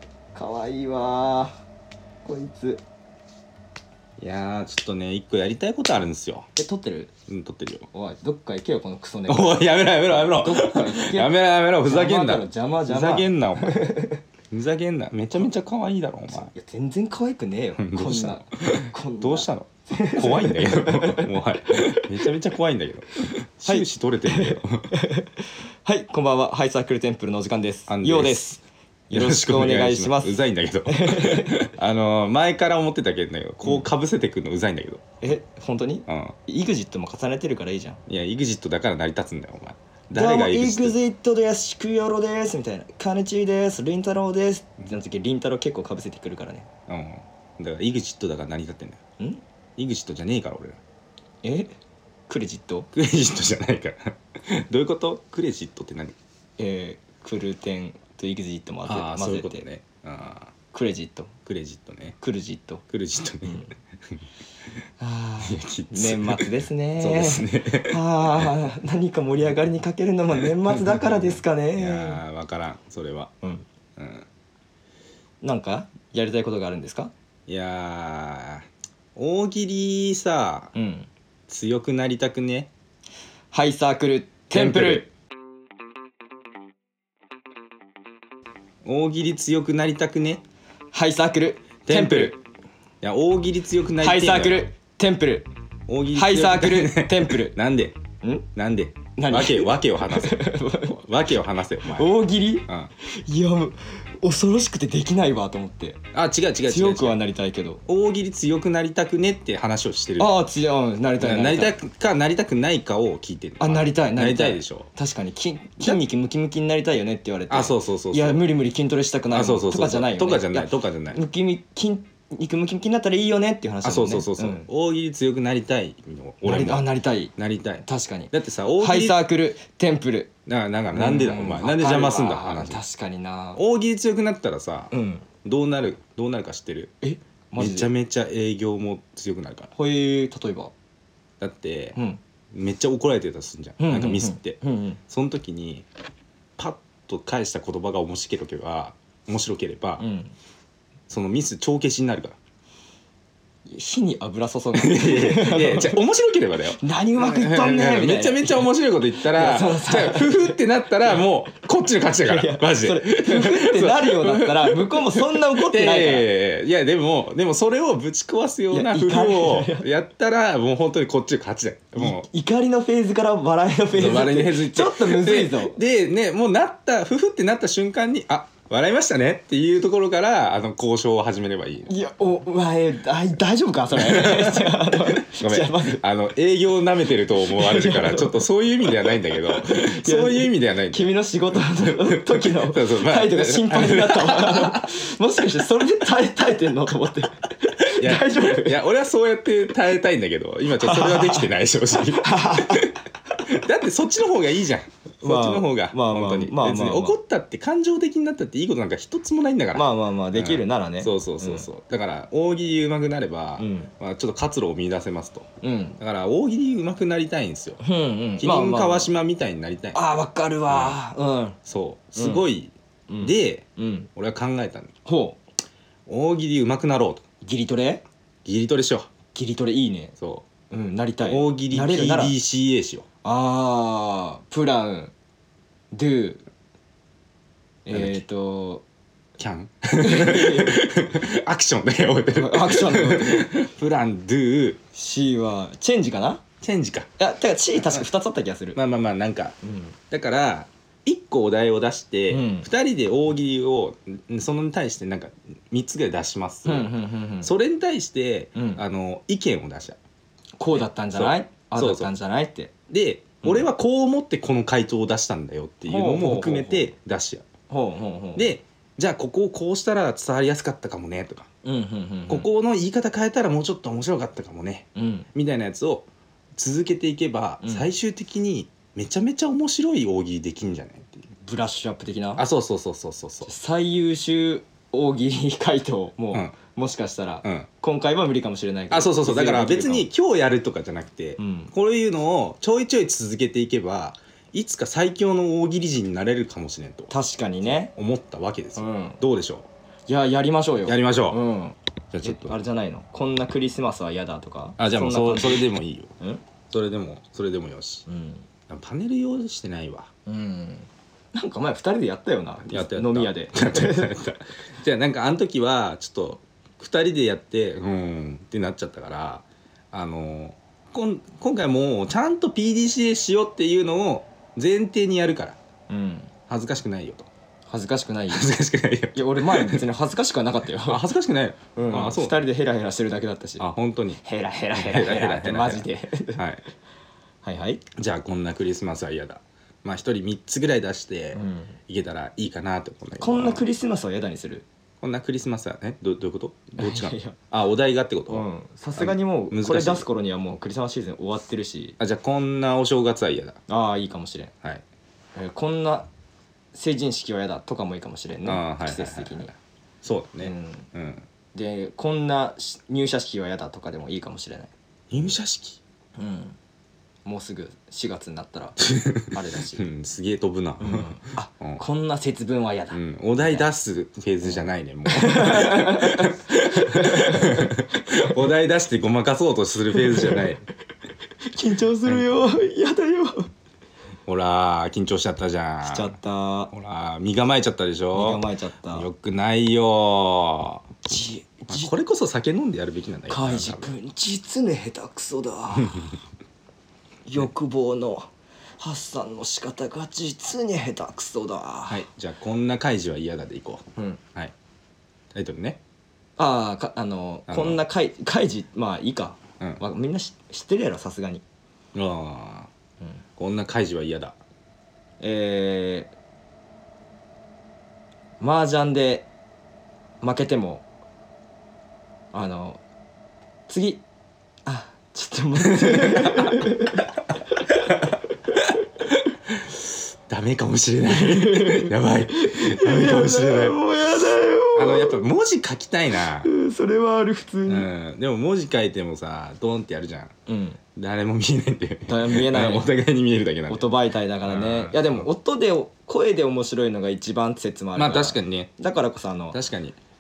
可愛いわーこいついやーちょっとね一個やりたいことあるんですよえ撮ってるうん撮ってるよおいどっか行けよこのクソ猫おいやめろやめろやめろどっか行けやめろやめろふざけんな邪魔ふだろ邪魔邪魔ざけんなお前ふざけんなめちゃめちゃ可愛いだろお前いや全然可愛くねえよこん どうしたのなこんなどうしたの怖いんだけど お前めちゃめちゃ怖いんだけど終始取れてんだよはいこんばんはハイサークルテンプルのお時間ですアンですようですよろしくお願いしますうざいんだけど あの前から思ってたけどこうかぶせてくるのうざいんだけどえ本当にうん EXIT も重ねてるからいいじゃんいや EXIT だから成り立つんだよお前誰がどうも EXIT EXIT ですシクヨロですみたいなカネチーですりんたろうですってなった時りんたろう結構かぶせてくるからねうんだから EXIT だから成り立ってんだよん EXIT じゃねえから俺らえクレジットクレジットじゃないからどういうことクレジットって何えー、クルテンと EXIT もあ混あぜ混そういぜうこてとねああクレジットクレジットねクルジットクレジットねあいやきーつい 年末ですねそうですねあー何か盛り上がりにかけるのも年末だからですかいね、やー分からんそれはうん、うんなんかやりたいことがあるんですかいやー大喜利さうん強くなりたくねハイサークルテンプル大喜利強くなりたくねハイサークルテンプルいや大喜利強くなりハたイサークルテンプル大喜利強くなりハイサークルテンプ なんでルん なんで何わけわけを話せわけを話せお前、うん、大喜利あいや恐ろしくてできないわと思って違う違う違う強くは違うなりたいけど大喜利強くなりたくねって話をしてるああ強いうんなりたいなりたいくかなりたくないかを聞いてるあなりたいなりたいでしょ確かに筋筋肉ムキムキになりたいよねって言われてあそうそうそうそういや無理無理筋トレしたくないもあんそうそうそうとかじゃないよ、ね、とかじゃないやとかじゃないムキムキ筋肉ムキムキになったらいいよねっていう話あだそもんうねそうそうそう、ん大喜利強くなりたいの俺なりあもなりたいなりたい確かにだってさ大ハ喜イ利サだークルテンプルからなんかなんでだお前なんで邪魔すんだわかるわ話確かにな大喜利強くなったらさうんどうなるどうなるか知ってるえマめジちゃでめちゃ営業も強くなるからほえー例えばだってうんめっちゃ怒られてたとすんじゃうんんなんかミスってうんうんその時にパッと返した言葉が面白ければ面白ければうんそのミス帳消しになるから 火に油注ぐいやいやいやじゃあ面白ければだよ何うまくいっとんねんみたいなめちゃめちゃ面白いこと言ったいらやそうじゃあフフってなったらもうこっちの勝ちだからマジそれで。ふふってなるようだったら向こうもそんな怒っいやてないいからやいやいやでもでもそれをぶち壊すようないフやフをやったらもう本当にこっちの勝ちだよ。もうい怒りのフェーズから笑いのフェーズ割れねえずってちょっとむずいぞででねもうなったフフってなった瞬間にあ笑いましたねっていうところからあの交渉を始めればいい。いやお前あ大丈夫かそ れ じゃああのごめじゃあまんずあの営業を舐めてると思われるからちょっとそういう意味ではないんだけどそういう意味ではないんだよ君の仕事の時の そうそうまあ態度が心配になった わもしかしてそれで耐え耐えてんのと思っていや大丈夫いや俺はそうやって耐えたいんだけど今ちょっとそれはできて ない正直だってそっちの方がいいじゃん、まあそっちの方が、まあまあ本当に、まあまあ別まにあ怒ったって感情的になったっていいことなんか一つもないんだからまあまあまあできるならね、そうそうそうそう、だから大喜利上手くなれば、うんまあ、ちょっと活路を見出せますとうんうんだから大喜利上手くなりたいんですようんうん麒麟まあまあ川島みたいになりたい、ああわかるわうそうすごい、ん、うん、でうん俺は考えたのほう大喜利上手くなろうとギリトレギリトレしよギリトレいいねうそううんなりたい大喜利なれるなら PDCA しようあープランドゥなんだっけえっ、ー、とキャンアクションだけ覚えてるアクションのプランドゥ C はチェンジかないチェンジかやてか C 確か2つあった気がする、まあまあまあなんかうん、だから1個お題を出して、う二ん2人で大喜利をんそのに対してなんか3つぐらい出します、うんうんうんうんそれに対して、うんあの意見を出したこうだったんじゃないああそうだったんじゃないってで、うん俺はこう思ってこの回答を出したんだよっていうのも含ほうほうほめうて出しやほうほうほうでじゃあここをこうしたら伝わりやすかったかもねとか、うんうんうんうんここの言い方変えたらもうちょっと面白かったかもねうんみたいなやつを続けていけば、うん最終的にめちゃめちゃ面白い大喜利できんじゃないっていうブラッシュアップ的なあそうそうそうそうそうそう最優秀大喜利回答も、うんもしかしたら、うん今回は無理かもしれないけどあそうそうそうだからいず別れでにき今日やるとかじゃなくて、るかもうんこういうのをちょいちょい続けていけばいつか最強の大喜利人になれるかもしれんと確かにね思ったわけですうよ、んどうでしょいややりましょうようやりましょう、うんじゃあちょっえあとれじゃないのこんなクリスマスは嫌だとかあじゃあもうそんなそれでもいいよ感じそれでもそれでもよしうんパネル用意してないわうん、うん、なんか前二人でやったよなやったやった飲み屋で じゃあなんかあの時はちょっと2人でやってうーんってなっちゃったからあのこん今回もうちゃんと PDCA しようっていうのを前提にやるからうん恥ずかしくないよと 恥ずかしくないよ恥ずかしくないよいや俺前別に 恥ずかしくはなかったよあ恥ずかしくないよ、うん、あ二そう人でヘラヘラしてるだけだったしあ本当にヘラヘラヘラヘラってマジではいはいはい、じゃあこんなクリスマスは嫌だまあ1人3つぐらい出してうん、いけたらいいかなと思うんだけどこんなクリスマスは嫌だにするこんなクリスマスはねどどういうことどっ ちがいやいやあお題がってこと、うんさすがにもう難しいこれ出す頃にはもうクリスマスシーズン終わってるしあじゃあこんなお正月は嫌だああいいかもしれん、はいえーこんな成人式は嫌だとかもいいかもしれんあねーはいはいはいはい季節的に、そうだうねん、うん、でこんなし入社式は嫌だとかでもいいかもしれない、入社式うん、もうすぐ4月になった らあれだし、うんすげえ飛ぶなうんあうん、こんな節分は嫌だ、うんお題出すフェーズじゃないね もうお題出してごまかそうとするフェーズじゃない緊張するよ嫌だよしほら緊張しちゃったじゃんちゃったほら身構えちゃったでし身ょ構えちゃったよくないよじまあじこれこそ酒飲んでやるべきなんだけどなカイジ君実に下手くそだ 欲望の発散の仕方が実に下手くそだははい、じゃあこんな開示は嫌だでいこうん、う。はい。タイトルね。ああかあのあこのんなカイカイジまあいいか、うん。まあ、みんなし知ってるやろさすがに、ああ、うん、こんな開示は嫌だ。えー、麻雀で負けてもあの次あちょっと待ってダメかもしれない。 やばい。ダメかもしれ ない。うやだよあのやっぱ文字書きたいな。それはある普通うん。でも文字書いてもさ、ドンってやるじゃん。うん、誰も見えないんだよね。誰も見えないお互いに見えるだけなんだ音よ。媒体だからねうんいやでも音で声で面白いのが一番説もあるまかあら確かにね。だからこそあの確かに。